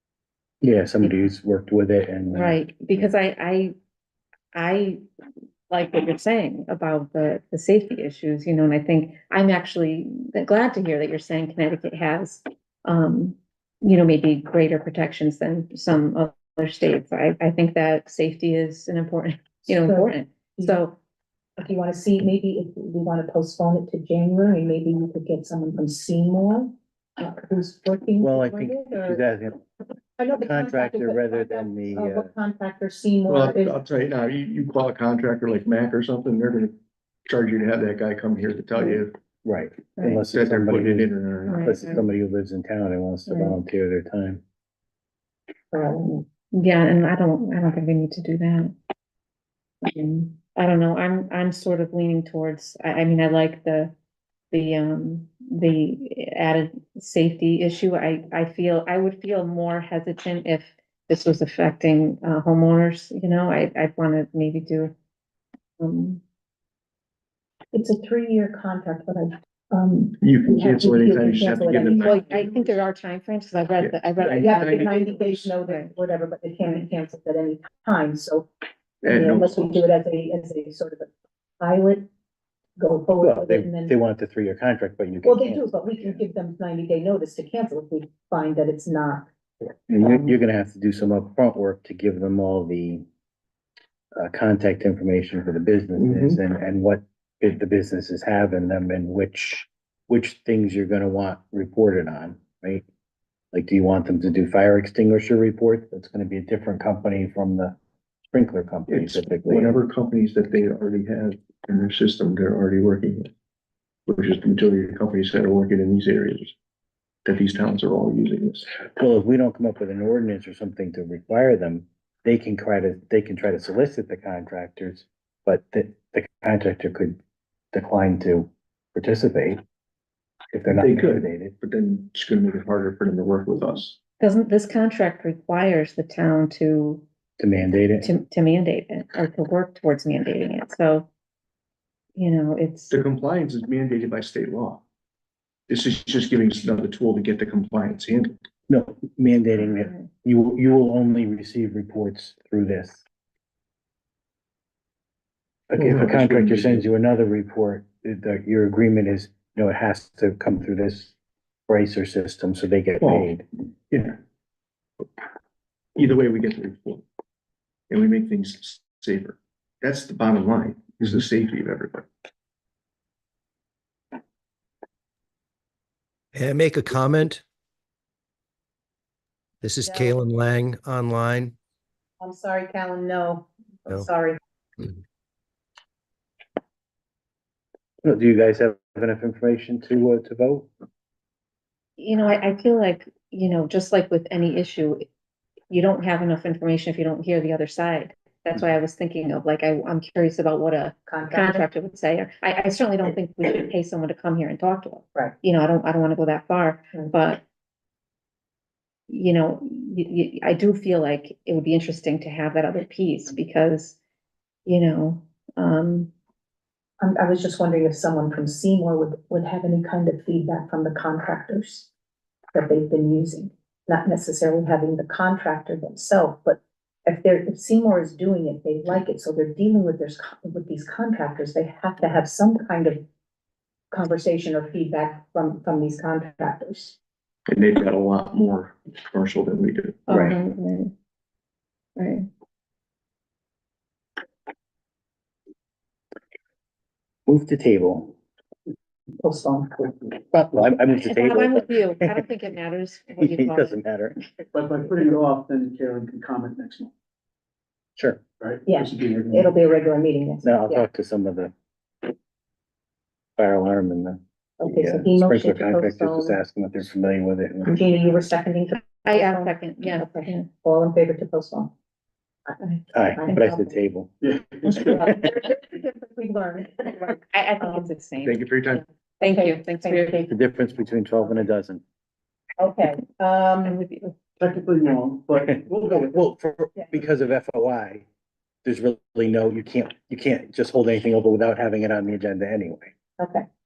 Yeah, somebody who's worked with it and. uh, right, because I, I, I like what you're saying about the, the safety issues, you know, and I think I'm actually glad to hear that you're saying Connecticut has, um, you know, maybe greater protections than some other states. I, I think that safety is an important, you know, So- important. So, If you wanna see, maybe if we wanna postpone it to January, maybe we could get someone from Seymour. uh, Who's working. Well, I with think it, or- she's asking I know the contractor but rather I than don't the, know uh, What contractor Well, Seymour is, I'll- I'll tell you now, you, you call a contractor like Mac or something, they're gonna charge you to have that guy come here to tell you right, Right. unless that it's they're putting it somebody, in who- or not. Right. unless it's somebody who lives in town and wants to Right. volunteer their time. um, yeah, and I don't, I don't think we need to do that. Um, I don't know, I'm, I'm sort of leaning towards, I, I mean, I like the, the, um, the added safety issue. I, I feel, I would feel more hesitant if this was affecting, uh, homeowners, you know, I, I'd wanna maybe do. Um, it's a three-year contract, but I, um, You can You have cancel to- you anytime, you can just have to cancel give it them. well, back. I think there are timeframes, cause I read, the I read. yeah, Ninety- ninety days notice, whatever, but they can be canceled at any time, so. Uh, you And know, no- Unless we do it as a, as a sort of a pilot, go forward Well, with they, it and then. they want the three-year contract, but you. Well, can they do, but we can give them ninety day notice to cancel if we find that it's not. And Um, you're, you're gonna have to do some upfront work to give them all the uh, contact information for the businesses Mm-hmm. and, and what the the businesses have in them and which, which things you're gonna want reported on, right? Like, do you want them to do fire extinguisher reports? That's gonna be a different company from the sprinkler company It's typically. whatever companies that they already have in their system, they're already working with. Which is the majority of the companies that are working in these areas, that these towns are all using this. Well, if we don't come up with an ordinance or something to require them, they can try to, they can try to solicit the contractors, but the, the contractor could decline to participate if they're not They could. mandated. But then it's gonna make it harder for them to work with us. Doesn't, this contract requires the town to To mandate it. to, to mandate it or to work towards mandating it, so. You know, it's, The compliance is mandated by state law. This is just giving us another tool to get the compliance handled. No, mandating that you, will- you will only receive reports through this. Like, Well, if no, a that's what contractor you- sends you another report, that your agreement is, you know, it has to come through this bracer system, so they get Well, paid. Yeah. Either way, we get the report. And we make things safer. That's the bottom line, is the safety of everybody. May I make a comment? This is Yeah. Kalen Lang online. I'm sorry, Callan, no, I'm No. sorry. Well, Do you guys have enough information to, uh, to vote? you know, I, I feel like, you know, just like with any issue. You don't have enough information if you don't hear the other side. That's why I was thinking of, like, I, I'm curious about what a Contract, contractor would say. I, I certainly don't think we should pay someone to come here and talk to us. Right. You know, I don't, I don't wanna go that far, Right. but. You know, you, you, I do feel like it would be interesting to have that other piece because, you know, um, I, I was just wondering if someone from Seymour would, would have any kind of feedback from the contractors that they've been using, not necessarily having the contractor themselves, but if they're, if Seymour is doing it, they like it, so they're dealing with their, s- with these contractors, they have to have some kind of conversation or feedback from, from these contractors. And they've got a lot more commercial than we do. Right. um, Right. Move to table. postpone. Well, I, I moved to Bob, table. I'm with you. I don't think it matters what you It call it. doesn't matter. But by putting it off, then Karen can comment next month, Sure. right? Yeah. This would be her- It'll be a regular meeting next. Now I'll yeah. talk to some of the fire alarm and the Okay, so the, he uh, sprinkler motioned to contractors, just postpone. ask them if they're familiar with it. and- Gina, you were seconding to, I, I second, yeah, Okay. yeah. all in favor to postpone. Aye, but I said table. Yeah. it's good. We learned. I, I think it's the Thank same. you for your time. Thank you, thanks for your, The difference between twelve and a dozen. Okay, I'm um, with you. Technically wrong, but we'll go with it. Well, for, because of FOI, there's really no, you can't, you can't just hold anything over without having it on the agenda anyway. okay,